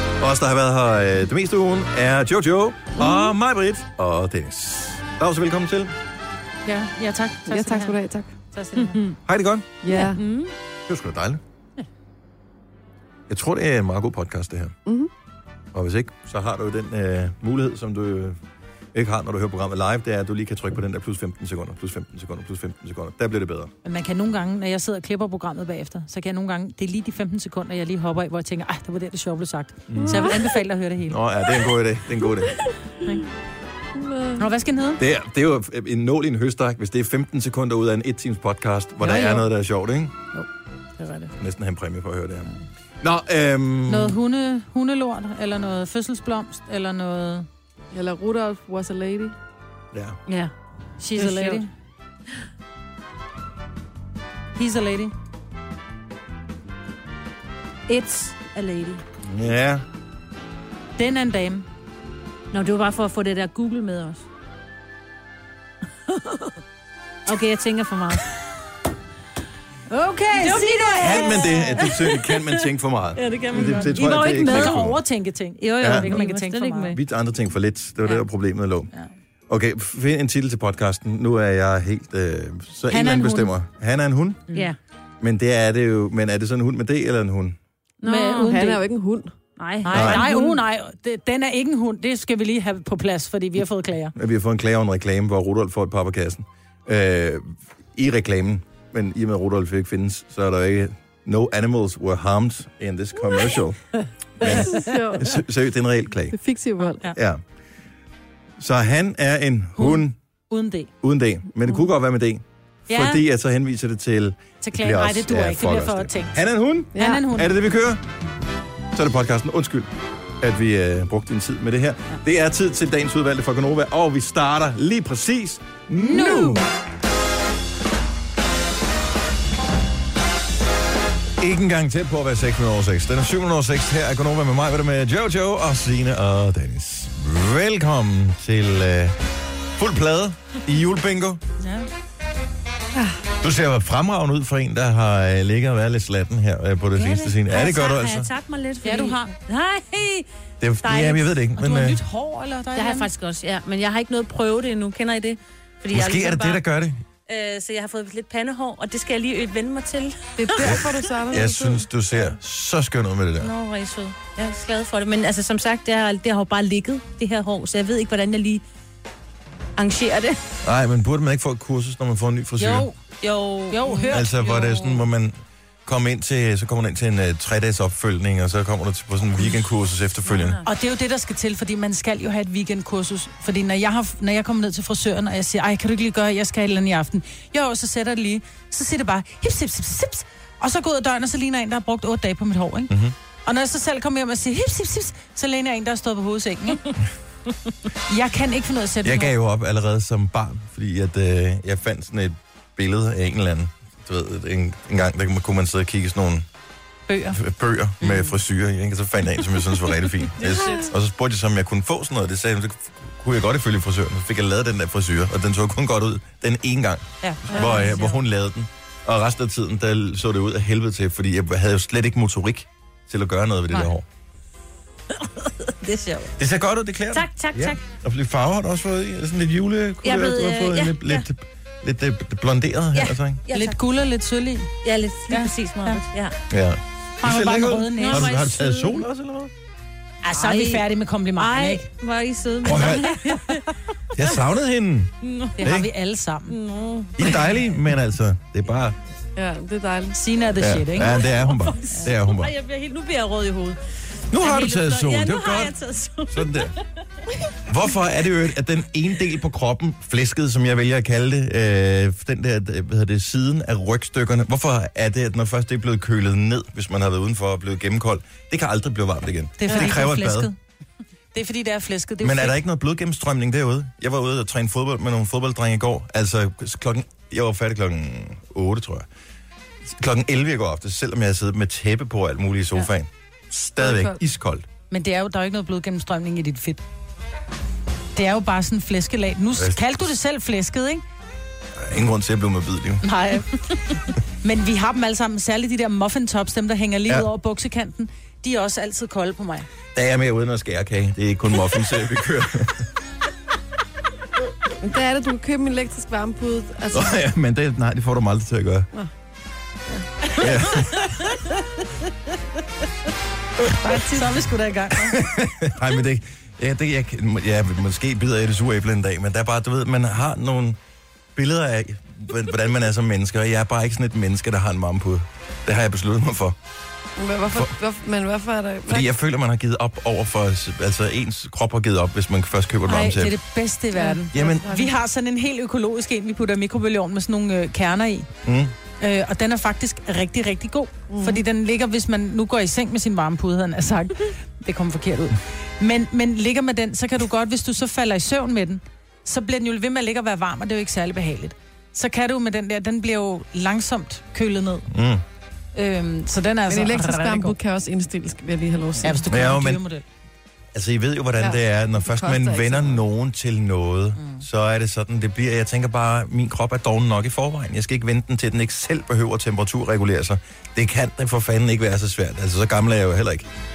Os, der har været her øh, det meste af ugen, er Jojo og mig, Britt og Dennis. Dag så velkommen til. Ja, ja tak. Ja, tak skal du have, tak. have. Hej, det er godt. Ja. Mm. Det var sgu da dejligt. Jeg tror, det er en meget god podcast, det her. Mhm. Og hvis ikke, så har du jo den øh, mulighed, som du øh, ikke har, når du hører programmet live, det er, at du lige kan trykke på den der plus 15 sekunder, plus 15 sekunder, plus 15 sekunder. Der bliver det bedre. Men man kan nogle gange, når jeg sidder og klipper programmet bagefter, så kan jeg nogle gange, det er lige de 15 sekunder, jeg lige hopper i, hvor jeg tænker, ej, det var der, det sjovt blev sagt. Mm. Mm. Så jeg vil anbefale dig at høre det hele. Nå, ja, det er en god idé. Det er en god idé. Nå, hvad skal den hedde? Det er, det er jo en nål i en høstak, hvis det er 15 sekunder ud af en 1 times podcast, hvor Jo, der er jo. noget, der er sjovt, ikke? Det er det. Næsten have en præmie for at høre det her. Nå, øhm, Mm. Noget hunde, hundelort, eller noget fødselsblomst, eller noget... Eller Rudolf was a lady. ja. Ja. She's a Det er lady. sjovt. He's a lady. It's a lady. ja, Den er en dame. Nå, det var bare for at få det der Google med os. okay, jeg tænker for meget. Okay, det sig det! kan man det? Ja, det, synes jeg, kan man tænke for meget. Ja, det kan Men det, det I var jeg, jo det er ikke med man at kan. overtænke ting. Jo, jo, Ja. ja. Det kan man ikke tænke for meget. Vi andre ting for lidt. Det var ja. Ja. der, problemet lå. Ja. Ja. Okay, find en titel til podcasten. Nu er jeg helt... Øh, så en eller er en anden hund. bestemmer. Han er en hund. Mm. Ja. Men det er det jo... Men er det sådan en hund med det eller en hund? Nå, Med uden- uden... Han det- er jo ikke en hund. Nej. Nej, nej, Hun- uh, nej. Det- Den er ikke en hund. Det skal vi lige have på plads, fordi vi har fået klager. At vi har fået en klage over en reklame, hvor Rudolf får et par på kassen. Øh, I reklamen. Men i og med, at Rudolf ikke findes, så er der jo ikke... No animals were harmed in this commercial. Sjovt. Så, seriøst, det er en reel klage. Det fik sig vold. Ja. Så han er en hund Uden det. uden det. Men det kunne godt være med det. Ja. Fordi at så henviser det til... Til Det klager. bliver Nej, også- det duer ja, ikke. Det bliver fuck for også tænkt. Han er en hund! Han er en hund. Er det det, vi kører? Så er det podcasten. Undskyld, at vi øh, brugte din tid med det her. Det er tid til dagens udvalgte fra Gonova, og vi starter lige præcis nu! nu. Nu. Ikke engang tæt på at være 6 minutter over 6. Den er 7 minutter over 6. Her er Gonova med mig, hvad er det med Jojo og Sine og Dennis. Velkommen til øh, fuld plade i julebingo. Ah. Ja. Du ser jo fremragende ud for en, der har øh, ligget og været lidt slatten her øh, på det seneste scene. Er det godt, Har jeg altså? tabt mig lidt? Ja, du har. Nej, Det er, Dejligt. jamen, jeg ved det ikke. Og du har øh, nyt hår, eller der er det har jeg faktisk også, ja. Men jeg har ikke noget at prøve det endnu. Kender I det? Fordi jeg Måske er det det, der gør det. der... Øh, så jeg har fået lidt pandehår, og det skal jeg lige ø- vende mig til. Det er derfor, du savner Jeg synes, du ser så skøn ud med det der. Nå, hvor er I søde. Jeg er så glad for det. Men altså, som sagt, det har, det har jo bare ligget, det her hår, så jeg ved ikke, hvordan jeg lige arrangerer det. Nej, men burde man ikke få et kursus, når man får en ny frisyr? Jo, Jo, jo, hør. Altså, hvor jo. det er sådan, hvor man kommer ind til, så kommer man ind til en uh, tre-dages opfølgning, og så kommer du til, på sådan en weekendkursus efterfølgende. Og det er jo det, der skal til, fordi man skal jo have et weekendkursus. Fordi når jeg, har, når jeg kommer ned til frisøren, og jeg siger, ej, kan du ikke lige gøre, jeg skal have et eller andet i aften. Jo, så sætter jeg det lige. Så siger det bare, hips, hips, hips, hips. Og så går jeg ud af døren, og så ligner jeg en, der har brugt otte dage på mit hår, ikke? Mhm. Mm-hmm. Og når jeg så selv kommer hjem og siger, hips, hips, hips, så ligner jeg en, der har stået på hovedsengen, ikke? jeg kan ikke finde ud af at sætte Jeg mit hår. gav jo op allerede som barn, fordi at, øh, jeg fandt sådan et billede af en eller anden. Du ved, en, en gang, der kunne man sidde og kigge i sådan nogle bøger. bøger med Mm. frisyrer i, ikke? og så fandt jeg en, som jeg synes var rigtig fin. Jeg, og så spurgte jeg, så, om jeg kunne få sådan noget. Det sagde hun, det kunne jeg godt ifølge frisøren. Så fik jeg lavet den der frisyr, og den så kun godt ud den ene gang, Ja. hvor, det er jeg, hvor sjovt. hun lavede den. Og resten af tiden, der så det ud af helvede til, fordi jeg havde jo slet ikke motorik til at gøre noget ved det Nej. der hår. det er sjovt. Det ser godt ud, det klæder dig. Tak, tak, tak. Og lidt farver har du også fået i. Sådan lidt julekulør, Jeg du er har blevet, øh, fået ja, lidt, lidt, lidt, øh, lidt blonderet her, Ja. altså, ikke? Ja, Lidt lidt, guld og lidt sølv i. ja, lidt lige Ja. præcis, Marvitt. Ja. Ja. Har Det ser man bare lækker den ud. røde næse. Har du, har du taget Søde. sol også, eller hvad? Ej, så er vi Ej. færdige med komplimenten, Ej, ikke? hvor er I søde. Prøv at høre. Jeg savnede hende. Det har vi alle sammen. I er dejlige, men altså, det er bare... Ja, det er dejligt. Sina er the Ja, shit, ikke? ja det er hun bare. Det er hun bare. Ej, jeg bliver helt, nu bliver jeg rød i hovedet. Nu Jeg har er du helt taget opstået. sol. Ja, Det nu var har jeg godt. taget sol. Sådan der. Hvorfor er det jo, at den ene del på kroppen, flæsket, som jeg vælger at kalde det, øh, den der, øh, hvad hedder det, siden af rygstykkerne, hvorfor er det, at når først det er blevet kølet ned, hvis man har været udenfor og blevet gennemkoldt, det kan aldrig blive varmt igen. Det er fordi, det kræver det et er bad. flæsket. Det er fordi, det er flæsket. Det er Men jo er der fedt. ikke noget blodgennemstrømning derude? Jeg var ude og træne fodbold med nogle fodbolddrenge i går. Altså klokken... Jeg var færdig klokken 8, tror jeg. Klokken 11 i går aftes, selvom jeg havde siddet med tæppe på og alt muligt i sofaen. Ja. Stadigvæk Koldt. iskoldt. Men det er jo, der er jo ikke noget blodgennemstrømning i dit fedt. Det er jo bare sådan flæskelag. Nu s- kaldte du det selv flæsket, ikke? ingen grund til at blive modbydelig. Nej. Men vi har dem alle sammen, særligt de der muffin tops, dem der hænger lige Ja. ja. ud over buksekanten. De er også altid kolde på mig. Der er jeg mere uden at skære kage. Det er ikke kun muffins, øh, vi kører. Men der er det, du kan købe en elektrisk varmepude. Altså, Nå, ja, men det, nej, det får du mig aldrig til at gøre. Ja. Så er vi sgu da i gang. hva'? Nej, men det, ja, det jeg, ja, måske bider jeg i det sure æble en dag, men der er bare, du ved, man har nogle billeder af, hvordan man er som menneske, og jeg er bare ikke sådan et menneske, der har en marmpude. Det har jeg besluttet mig for. men hvorfor, hvorfor, men hvorfor er der... Fordi jeg føler, man har givet op over for... Altså, ens krop har givet op, hvis man først køber et Nej, det er varmtæppe. det bedste i verden. Jamen, Vi har sådan en helt økologisk en, vi putter i mikrobølgeovnen med sådan nogle øh, kerner i. mm, Øh, og den er faktisk rigtig, rigtig god. Mm. Fordi den ligger, hvis man nu går i seng med sin varmepude, havde han sagt. det kom forkert ud. Men, men ligger med den, så kan du godt, hvis du så falder i søvn med den, så bliver den jo ved med at ligge og være varm, og det er jo ikke særlig behageligt. Så kan du med den der, den bliver jo langsomt kølet ned. mm. Øhm, så den er Men altså en elektrisk rigtig varmepude god. kan også indstilles, vil jeg lige have lov at sige. Ja, hvis du Men jeg er køber jo en men- dyremodel. Altså, I ved jo, hvordan ja. Ja. det er. Når Det først koster man ikke så vender meget. nogen til noget, mm. så er det sådan, det bliver... Jeg tænker bare, min krop er doven nok i forvejen. Jeg skal ikke vente den til, den ikke selv behøver at temperaturregulere sig. Det kan da for fanden ikke være så svært. Altså, så gammel er jeg jo heller ikke.